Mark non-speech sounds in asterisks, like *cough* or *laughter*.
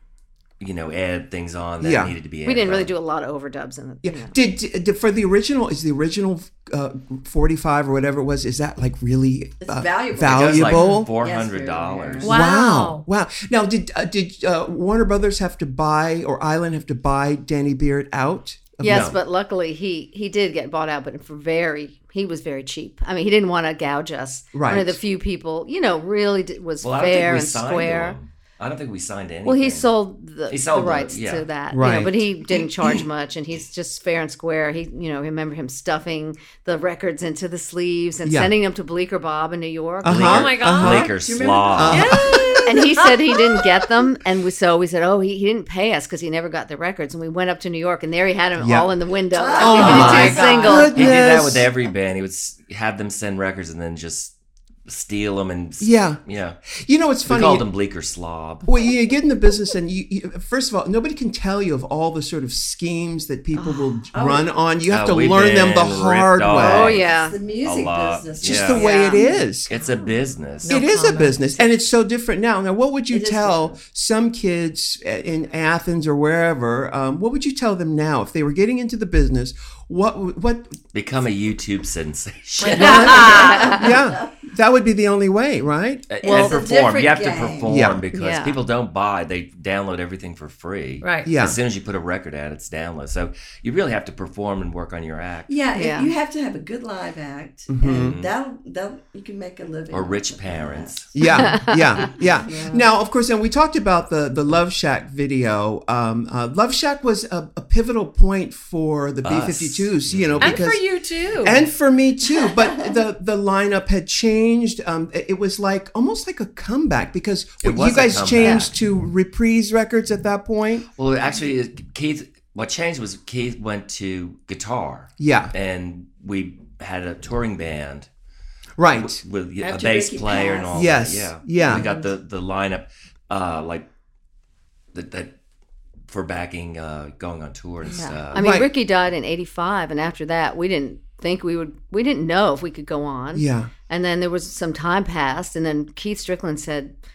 you know add things on that Yeah. needed to be. Added We didn't really do a lot of overdubs in it. Yeah. Did, did for the original is the original uh, 45 or whatever it was is that like really It's uh, valuable. It was valuable? like four hundred dollars. Yes, Wow. Wow. Wow. Now did uh, did uh, Warner Brothers have to buy or Island have to buy Danny Beard out? of- Yes, No. but luckily he he did get bought out, but for very he was very cheap. I mean, he didn't want to gouge us. One Right. of the few people, you know, really did, was Well, I don't fair think we and signed square. to him. I don't think we signed anything. Well, he sold the, He sold the the- rights yeah. to that, you know, Right. but he didn't *clears throat* charge much, and he's just fair and square. He, you know, remember him stuffing the records into the sleeves and Yeah. sending them to Bleecker Bob in New York. Uh-huh. Oh my God. Laker Uh-huh. Slaw. And he said he didn't get them, and we so we said, oh, he, he didn't pay us because he never got the records, and we went up to New York, and there he had them Yeah. all in the window. Oh Like, my he did two singles. goodness. He did that with Yes. every band. He would s- have them send records and then just steal them and s- Yeah. yeah. You know it's We funny. called him Bleaker Slob. Well, you get in the business, and you, you first of all, nobody can tell you of all the sort of schemes that people will run on. You have Oh, to we've learn them the been hard way. ripped off. Oh yeah, It's the A music lot. business. Just Yeah. the way it Yeah. is. It's a business. it is a business, and it's so different now. Now, what would you It is tell different. some kids a- in Athens or wherever? Um, what would you tell them now if they were getting into the business? What? w- What? Become a YouTube sensation. yeah, that would be the only way, right? *laughs* Well, and it's a perform. You different have to game. perform Yeah. because Yeah. people don't buy. They download everything for free. Right. Yeah. As soon as you put a record out, it's download. So you really have to perform and work on your act. Yeah, it- Yeah. Mm-hmm. you have to have a good live act, and that'll, that'll you can make a living. Or rich parents. Yeah, yeah, yeah, Now, of course, and we talked about the the Love Shack video. Um, uh, Love Shack was a, a pivotal point for the B Us. 52s, you know, And because for you too. and for me too but the the lineup had changed um it it was like almost like a comeback because It was you a guys comeback. changed to reprise records at that point Well, actually, it- Keith. What changed was Keith went to guitar, yeah and we had a touring band right with a After bass Ricky player and passed. all. Yes, That. yeah. We got the the lineup, uh, like that, that for backing, uh, going on tour and stuff. I mean, Right. Ricky died in '85, and after that, we didn't think we would. We didn't know if we could go on. yeah And then there was some time passed, and then Keith Strickland said,